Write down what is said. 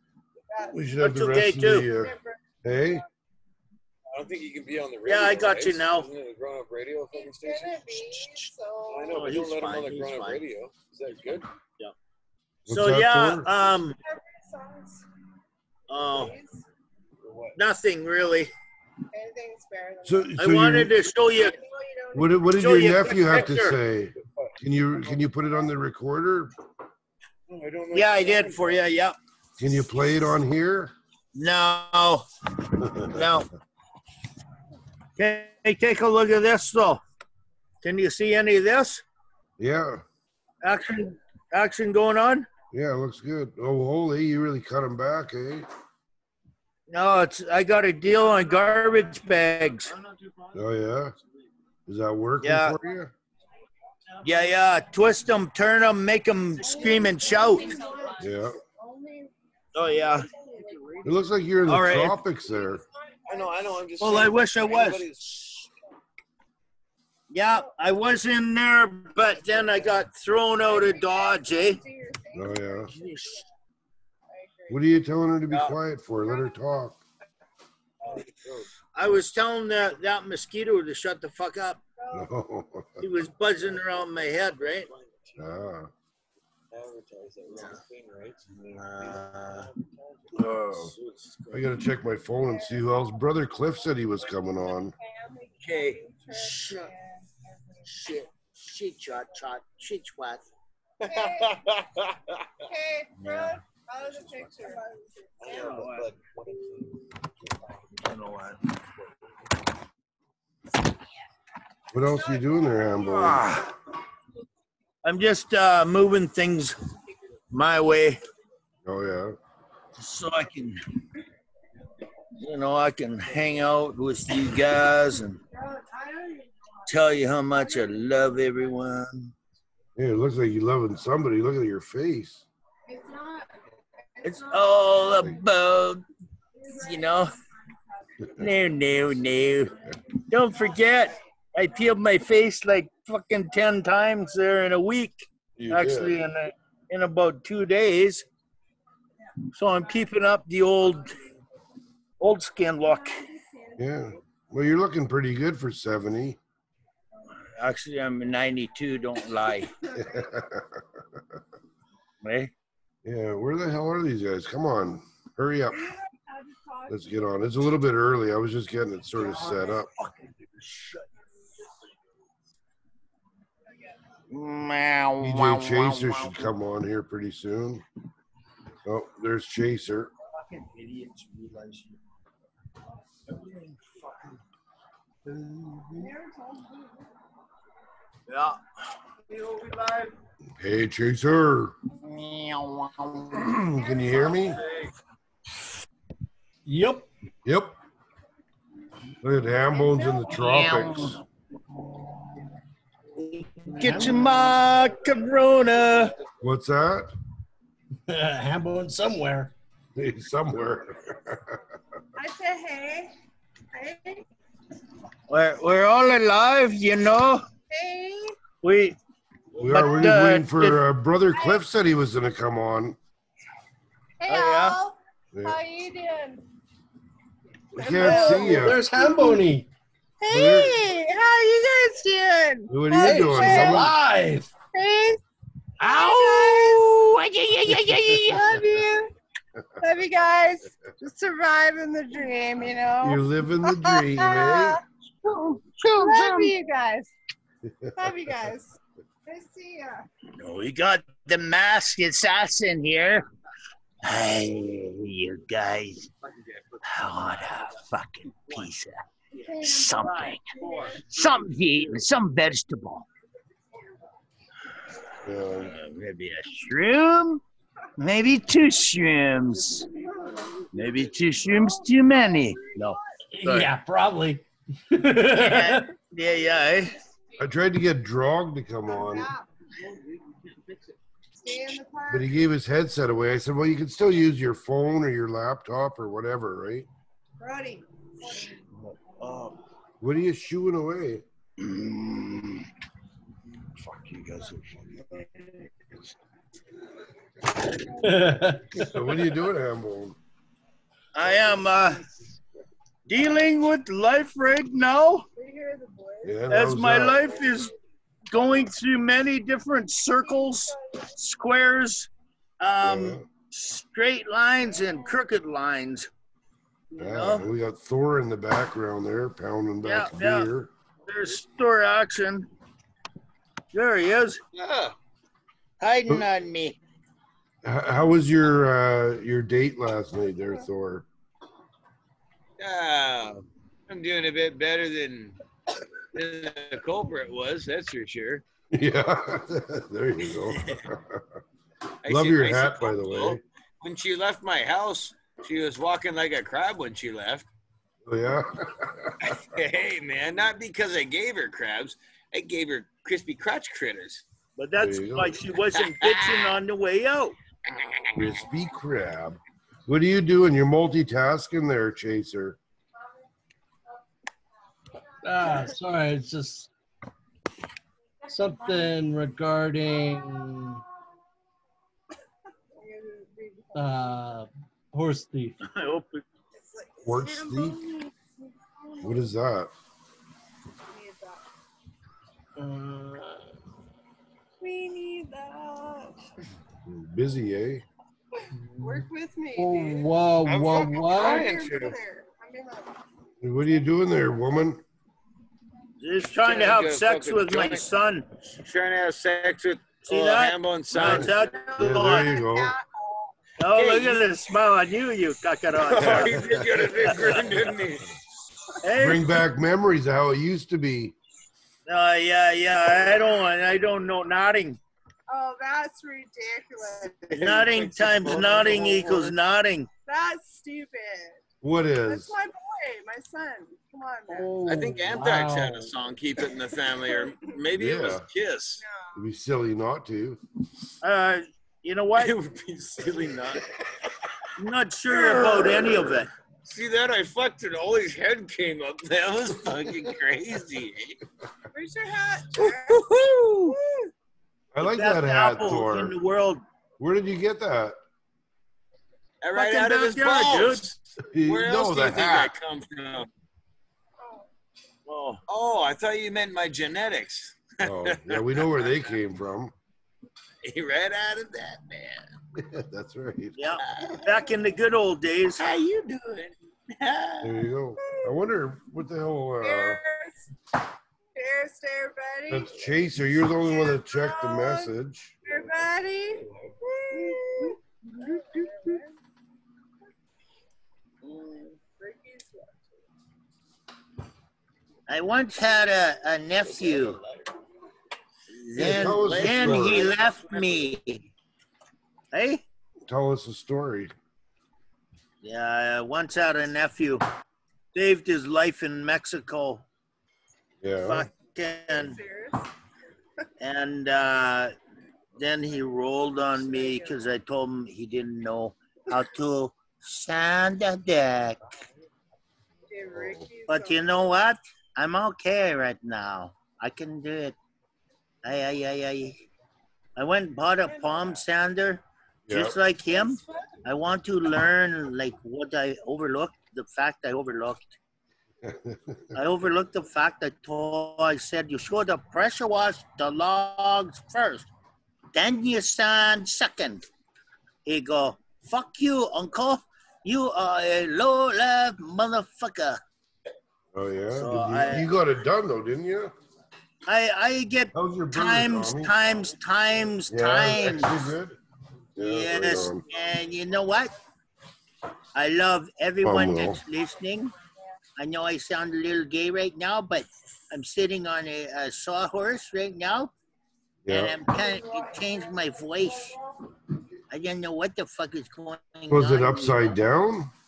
That's We should have That's the okay, rest of too. the uh, different. Hey, I don't think you can be on the radio. Yeah, I got right? you now. Isn't it a grown-up radio fucking It's station? gonna be I so. know, Oh, but he's don't let fine, him on the he's grown-up fine. radio. Is that good? What's so that yeah, for? um, Songs, oh, please. Or what? nothing really. Anything's better than. so, that. I so wanted you, to show I you. know you don't what did, what did show your you a nephew quick have to picture. say? Can you can you put it on the recorder? No, I don't know. Yeah, I did for you. Yep. Can you play it on here? No, no. Okay, take a look at this though. Can you see any of this yeah, action? Action going on? yeah, it looks good. Oh, holy, you really cut him back, eh? No, it's. I got a deal on garbage bags. Oh yeah, is that working Yeah. for you? Yeah, yeah. Twist them, turn them, make them scream and shout. Yeah, only. Oh yeah. it looks like you're in the All right. tropics there. I know, I know. I'm just Well, saying, I wish I if was. anybody's- Yeah, I was in there, but then I got thrown out of Dodge, eh? Do your thing. Oh yeah. I agree. What are you telling her to be Yeah. quiet for? Let her talk. uh, I was telling that, that mosquito to shut the fuck up. So, No. He was buzzing around my head, right? Ah. Advertise that wrong thing, right? Oh, I gotta check my phone and see who else. Brother Cliff said he was coming on. Okay. Sure. Shit, shit, shot, shot, shit, what? Hey, Yeah, hey, Yeah. Fred, out of the picture. but- You know what? What else are you doing there, Hambo? Ah. I'm just uh, moving things my way Oh yeah. so I can, you know, I can hang out with you guys and tell you how much I love everyone. Yeah, it looks like you're loving somebody. Look at your face. It's not. It's all about, you know. No, no, no. Don't forget, I peeled my face like fucking 10 times there in a week. You actually uh, did. in a, in about two days. So I'm keeping up the old old skin look. Yeah. Well, you're looking pretty good for 70. Actually, I'm 92. Don't lie. Eh? yeah. Where the hell are these guys? Come on. Hurry up. Let's get on. It's a little bit early. I was just getting it sort of set up. Meow, wow, wow, DJ Chaser wow. should come on here pretty soon. Oh, there's Chaser. Fucking idiots realize you. everything fucking- Yeah. Hey, Chaser. Can you hear me? Yep. Yep. Look at Hambones in the tropics. Get your macarona. What's that? Hambone uh, somewhere. Hey, somewhere. I said, hey, hey, We're, we're all alive, you know. hey. We we are. We're But, uh, waiting for uh, brother Cliff said he was gonna come on. Hey, yeah? all. Yeah. How you doing? I can't see you. There's Hambone. Hey, how you guys doing? What Hey, are you Hey, she's doing? Someone- alive. Hey, Ow! love you. Love you guys. Just surviving the dream, you know. You're living the dream, eh? Love you guys. Love you guys. Nice to see ya. We got the masked assassin here. Hey, you guys. What a fucking piece of something. Something to eat, some vegetable. Uh, Yeah. maybe a shroom. Maybe two shrooms. Maybe two shrooms too many. No. Sorry. Yeah, probably. Yeah, yeah, yeah. I tried to get Drog to come on, Stay in the but park. he gave his headset away. I said, "Well, you can still use your phone or your laptop or whatever, right?" Brody. Oh. What are you shooing away? Mm. Fuck you guys are fucking. So what are you doing, Hambone? I am uh, dealing with life right now We hear the boys. Yeah, as how's my that? life is going through many different circles, squares, Yeah. um, straight lines, and crooked lines. You Yeah, know, we got Thor in the background there pounding back Yeah, yeah. beer. there's store action. There he is, Oh, hiding on me. H- how was your uh, your date last night there, Thor? Ah, I'm doing a bit better than than the culprit was. That's for sure. Yeah, there you go. I Love see- your I see hat, by the Coco. way. When she left my house, she was walking like a crab when she left. Oh, yeah, Hey, man, not because I gave her crabs. I gave her crispy crotch critters. But that's There you go. why she wasn't bitching on the way out. crispy crab. What are you doing? You're multitasking there, Chaser. ah, sorry, it's just something regarding uh, horse thief. I hope it- It's like- Quartz thief. What is that? We need that. Uh, We need that. Busy, eh? Work with me. Whoa, dude. whoa, I'm whoa, fucking what? trying. I'm your Thank you. mother. I'm your mother. What are you doing there, woman? Just trying to Yeah, have good sex fucking with my joint. son. Trying to have sex with See oh, that? Hambo and No, Son. it's out the Yeah, door. there you go. Oh, Hey, look at you- the smile on you, you oh, he cockroach. did go to Big Room, didn't he? hey, Bring back memories of how it used to be. uh, yeah, yeah. I don't, I don't know nodding. Oh, that's ridiculous. Nodding times nodding equals nodding. That's stupid. What That's is? my boy, my son. Come on, man. Oh. I think Anthrax had a Oh, wow. song, Keep It in the Family, or maybe it was Kiss. It'd be silly not to. Uh, you know what? It would be silly not. I'm not sure about any of it. See that? I fucked it. All his head came up. That was fucking crazy. eh? Where's your hat? I like Best that hat, apple in Thor. the world. Where did you get that? That right Fucking out of his backyard, balls. Where no, else do the you think I hat. come from? Oh, Oh, I thought you meant my genetics. oh, yeah, we know where they came from. right out of that, man. That's right. yeah. Back in the good old days. How you doing? There you go. I wonder what the hell. Uh, Cheers. Cheers to everybody. that's Chaser. You're the only one that checked the message. Everybody. Woo. Ricky's I once had a, a nephew. Yeah, Then, tell us the then he story. left me. Hey? Tell us a story. Yeah, I once had a nephew. Saved his life in Mexico. Yeah. Fucking. serious. And uh, then he rolled on me because I told him he didn't know how to sound a dick. Dude, Ricky's But you on- know what? I'm okay right now. I can do it. I, I, I, I. I went and bought a palm sander Yeah. just like him. I want to learn like what I overlooked, the fact I overlooked. I overlooked the fact I told I said you should have pressure washed the logs first, then you sand second. He go, fuck you, uncle. You are a low life motherfucker. Oh yeah. So Did you, I- you got it done though, didn't you? I I get How's your burger, times, Tommy? times, times, Yeah, times. actually good. Yeah, right Yes, on. and you know what? I love everyone Bumble. that's listening. I know I sound a little gay right now, but I'm sitting on a, a sawhorse right now, and Yeah. I'm kind of it changed my voice. I didn't know what the fuck is going on. Was it upside down?